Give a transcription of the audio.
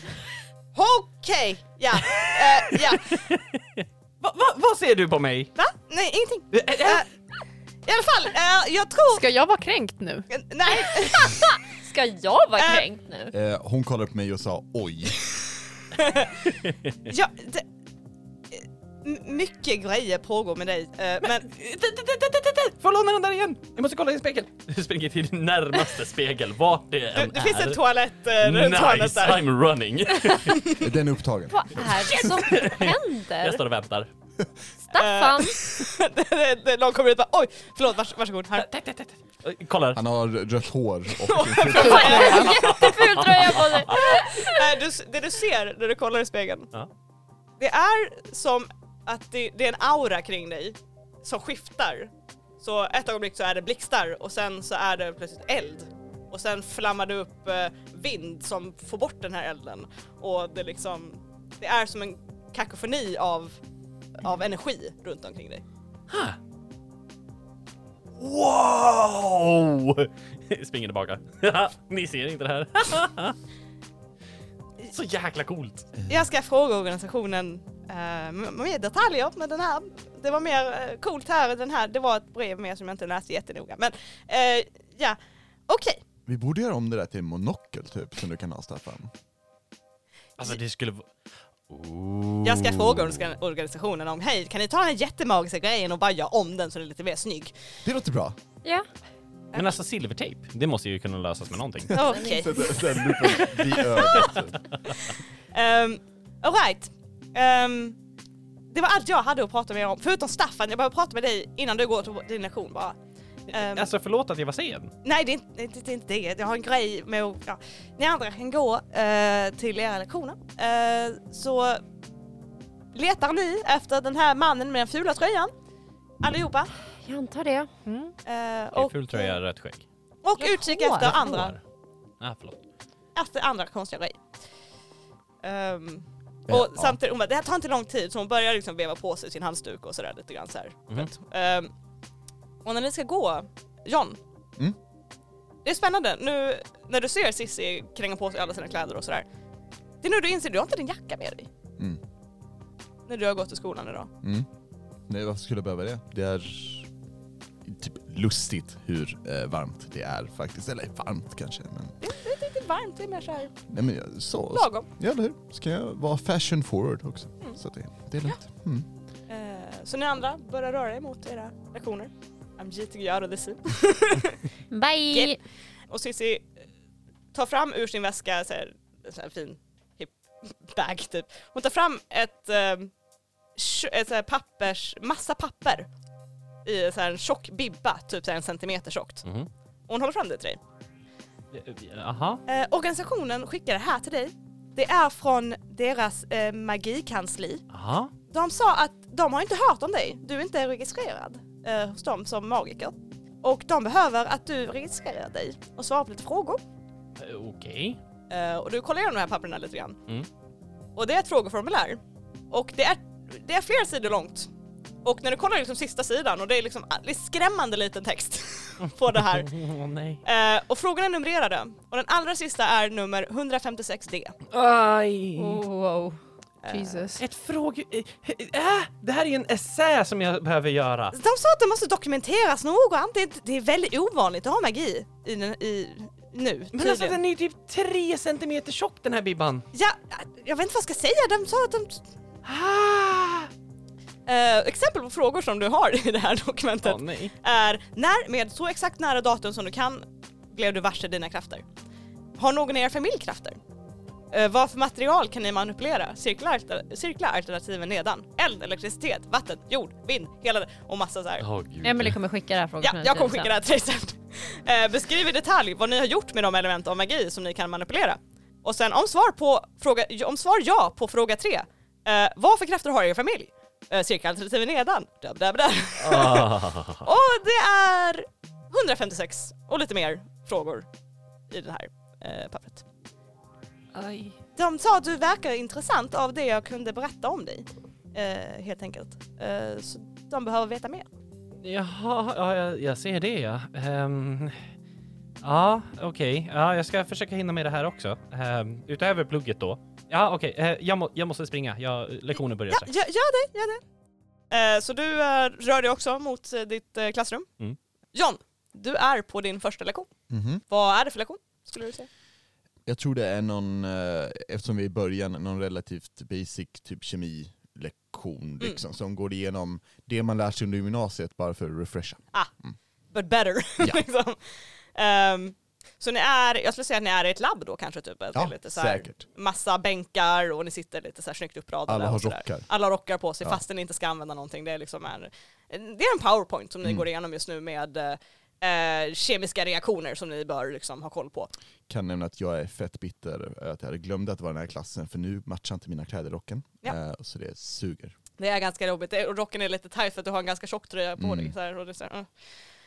Oh. Okej, ja. eh, ja. Va, va, vad ser du på mig? Va? Nej, ingenting. Eh, eh, Eh, I alla fall, eh, jag tror... Ska jag vara kränkt nu? Eh, Nej, Ska jag vara Äh. kränkt nu? Eh, hon kollade på mig och sa oj. ja, det, eh, m- mycket grejer pågår med dig. eh, men Får jag låna den där igen? Jag måste kolla i en spegel. Du springer till din närmaste spegel, vart det det, än det är. finns en toalett eh, runt hörnet Nice, där. I'm running. Eh, den är upptagen. Vad är det som Jag händer? står och väntar. Staffan! det, det, det, någon kommer ut och bara oj, förlåt, vars, varsågod. Här. Eh, Kollar. Han har rött hår och Jätteful tröja på dig! Nej, du, det du ser när du kollar i spegeln, Ja. det är som att det, det är en aura kring dig som skiftar. Så ett ögonblick så är det blixtar och sen så är det plötsligt eld. Och sen flammar det upp eh, vind som får bort den här elden. Och det, liksom, det är som en kakofoni av, av energi runt omkring dig. Wow! Springer tillbaka. Ni ser inte det här. Så jäkla coolt. Jag ska fråga organisationen eh, m- mer detaljer men den här, det var mer eh, coolt här, den här, det var ett brev mer som jag inte läste jättenoga. Men eh, ja, okej. Vi borde göra om det där till en monokel typ som du kan ha Staffan. Alltså det skulle vara... Jag Mm. ska fråga organ- organisationen om hej, kan ni ta den här jättemagiska grejen och bara göra om den så den är lite mer snygg? Det låter bra. Ja, Men alltså silvertejp, det måste ju kunna lösas med någonting. Okej. Sen lupen vid ögat. Um, Alright. Um, det var allt jag hade att prata med er om, förutom Staffan, jag behöver prata med dig innan du går till din lektion bara. Ehm, Alltså förlåt att jag var sen. Nej, det är, inte, det, det är inte det. Jag har en grej med att... Ja. Ni andra kan gå eh, till era lektioner. Eh, så letar ni efter den här mannen med den fula tröjan. Allihopa. jag antar det. Eh, Det är och ful tröja, rött skägg. och Jag utkik har- efter andra, Hår. Ah, förlåt. efter Alltså, andra konstiga grejer. Ehm, Eh, och ja. samtidigt, hon bara, det här tar inte lång tid, så hon börjar liksom veva på sig sin halsduk och sådär lite grann så här. Mhm. Ehm, och när ni ska gå, John. Mm. Det är spännande, nu när du ser Sissi kränga på sig alla sina kläder och sådär. Det är nu du inser, du har inte din jacka med dig. Mm. När du har gått till skolan idag. Mm. Nej, varför skulle jag behöva det? Det är typ lustigt hur eh, varmt det är faktiskt. Eller varmt kanske, men... Det, det, det är inte varmt, det är mer såhär Nej men jag- så... så lagom. ja, eller hur? Ska jag vara fashion forward också? Mm. Så att det, det är lugnt. Mm. Eh, så ni andra börjar röra er mot era lektioner. I'm getting you out of the sea. Bye! Och Cissi eh, tar fram ur sin väska så här, en sån här fin hip bag typ. Hon tar fram ett, eh, tjo- ett så här pappers, massa papper i så här en tjock bibba, typ så här en centimeter tjockt. Mhm. Och hon håller fram det till dig. eh, Aha. Eh, organisationen skickar det här till dig Det är från deras eh, magikansli. Ja. De sa att de har inte hört om dig, du är inte registrerad eh, hos dem som magiker. Och de behöver att du registrerar dig och svarar på lite frågor. Eh, Okej. Eh, och du kollar igenom de här papperna lite grann. Mm. Och det är ett frågeformulär. Och det är, det är flera sidor långt. Och när du kollar liksom sista sidan och det är liksom det är skrämmande liten text på det här. Åh nej. Eh, och frågorna är numrerade. Och den allra sista är nummer 156D. Aj. Oh, Wow. Eh, Jesus. Ett fråge... eh, Äh, det här är ju en essä som jag behöver göra. De sa att det måste dokumenteras noggrant. Det är, det är väldigt ovanligt att ha magi i, den- i, nu. Men alltså tydligen. den är ju typ tre centimeter tjock den här bibban. ja, jag vet inte vad jag ska säga. De sa att de... Ah! Eh, exempel på frågor som du har i det här dokumentet Åh nej. är när, med så exakt nära datum som du kan, blev du varse dina krafter? Har någon i er familj krafter? Eh, vad för material kan ni manipulera? Cirkla, alter- cirkla alternativen nedan. Eld, elektricitet, vatten, jord, vind, hela det och massa så här. Åh gud. Emelie kommer skicka det här frågan Ja, till mig jag kommer sen. skicka det här till dig sen. Eh, beskriv i detalj vad ni har gjort med de element av magi som ni kan manipulera. Och sen om svar, på fråga, om svar ja på fråga tre, eh, vad för krafter har er familj? Eh, Cirkelalternativen nedan. Dab, dab, dab. Ah. Och det är 156 och lite mer frågor i det här eh, pappret. Aj. De sa att du verkar intressant av det jag kunde berätta om dig. Eh, helt enkelt. Eh, så de behöver veta mer. Jaha, ja, jag, jag ser det ja. Ehm, ja, okej. Ja, jag ska försöka hinna med det här också. Ehm, utöver plugget då. Ja, okej. Eh, jag, må, jag måste springa. Jag, lektionen börjar Ja, strax. gör, gör det, gör det. Eh, så du eh, rör dig också mot eh, ditt eh, klassrum. Mm. John, du är på din första lektion. Mhm. Vad är det för lektion? Skulle du säga? Jag tror det är någon, eh, eftersom vi är i början, någon relativt basic typ Mm. kemilektion liksom, som går igenom det man lär sig under gymnasiet bara för att refresha. But better. Ja. liksom. Ehm, så ni är, jag skulle säga att ni är i ett labb då kanske, typ. Att det är Ja, lite så här, säkert. massa bänkar och ni sitter lite så här snyggt uppradade. Alla har och så där. rockar. Alla har rockar på sig Ja. fastän ni inte ska använda någonting. Det är, liksom en, det är en powerpoint som ni Mm. går igenom just nu med eh, kemiska reaktioner som ni bör liksom, ha koll på. Kan nämna att jag är fett bitter över att jag hade glömt att det var den här klassen för nu matchar inte mina kläder rocken. Ja. Eh, så det suger. Det är ganska jobbigt. Det- Och rocken är lite tajt för att du har en ganska tjock tröja på Mm. dig. Så här, och det är så här, uh.